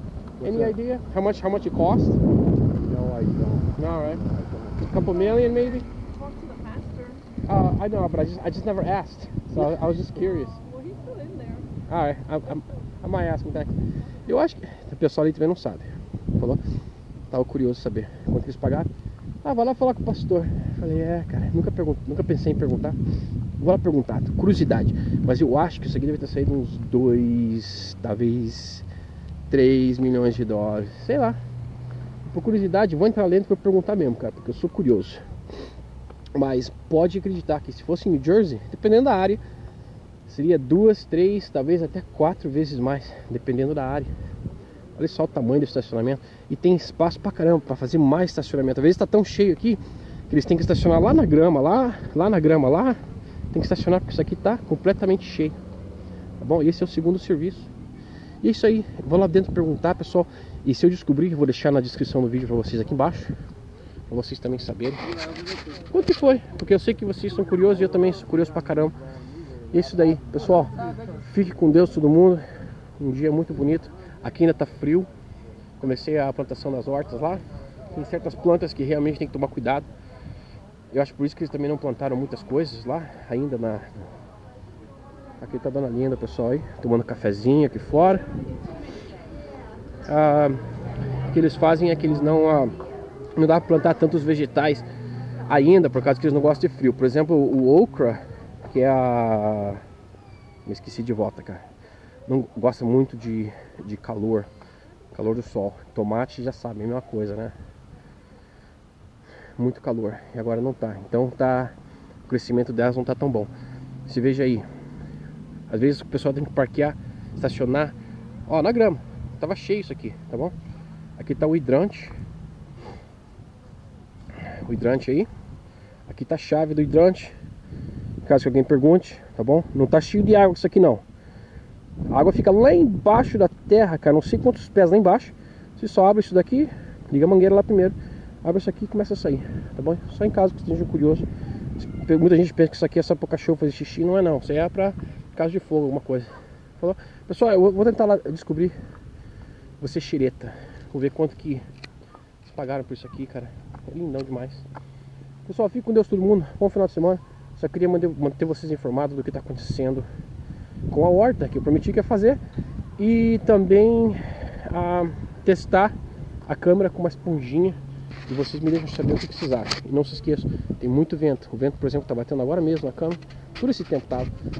Any that? idea? How much how much it cost? No, I don't. All right. A couple million maybe? Talk to the pastor. Uh, I know, but I just I just never asked. So I, I was just curious. Well, he's still in there. All right. I, I, I might ask him back. Eu acho que o pessoal ali também não sabe. Falou? Tava curioso saber quanto eles pagaram. Ah, vai lá falar com o pastor. Falei, é, cara, nunca, nunca pensei em perguntar. Vou lá perguntar, curiosidade. Mas eu acho que isso aqui deve ter saído uns dois, talvez 3 milhões de dólares. Sei lá. Por curiosidade, vou entrar lento para perguntar mesmo, cara, porque eu sou curioso. Mas pode acreditar que se fosse em New Jersey, dependendo da área, seria duas, três, talvez até quatro vezes mais, dependendo da área. Olha só o tamanho do estacionamento. E tem espaço pra caramba para fazer mais estacionamento. Às vezes está tão cheio aqui que eles têm que estacionar lá na grama, lá, lá na grama, lá. Tem que estacionar porque isso aqui está completamente cheio. Tá bom? Esse é o segundo serviço. E é isso aí, vou lá dentro perguntar, pessoal. E se eu descobrir, eu vou deixar na descrição do vídeo para vocês aqui embaixo. Pra vocês também saberem. Quanto que foi? Porque eu sei que vocês são curiosos e eu também sou curioso pra caramba. E é isso daí, pessoal. Fique com Deus todo mundo. Um dia muito bonito. Aqui ainda tá frio. Comecei a plantação das hortas lá. Tem certas plantas que realmente tem que tomar cuidado. Eu acho por isso que eles também não plantaram muitas coisas lá ainda na. Aqui tá dando a linda, pessoal aí, tomando cafezinho aqui fora. Ah, o que eles fazem é que eles não ah, não dá para plantar tantos vegetais ainda por causa que eles não gostam de frio. Por exemplo, o okra, que é a me esqueci de volta, cara. Não gosta muito de, de calor, calor do sol. Tomate já sabe, a mesma coisa, né? Muito calor e agora não tá. Então tá o crescimento delas não tá tão bom. Se veja aí. Às vezes o pessoal tem que parquear, estacionar, ó, na grama. Tava cheio isso aqui, tá bom? Aqui tá o hidrante. O hidrante aí. Aqui tá a chave do hidrante. Caso alguém pergunte, tá bom? Não tá cheio de água isso aqui não. A água fica lá embaixo da terra, cara. Não sei quantos pés lá embaixo. Você só abre isso daqui, liga a mangueira lá primeiro. Abre isso aqui e começa a sair, tá bom? Só em caso que esteja curioso. Muita gente pensa que isso aqui é só para cachorro fazer xixi. Não é não. Isso aí é pra caso de fogo, alguma coisa. Falou? Pessoal, eu vou tentar lá descobrir você xireta. Vou ver quanto que eles pagaram por isso aqui, cara. É lindão demais. Pessoal, fique com Deus todo mundo. Bom final de semana. Só queria manter, manter vocês informados do que está acontecendo com a horta, que eu prometi que ia fazer. E também testar a câmera com uma esponjinha. E vocês me deixam saber o que acham. E não se esqueçam, tem muito vento. O vento, por exemplo, está batendo agora mesmo na câmera. Todo esse tempo tá.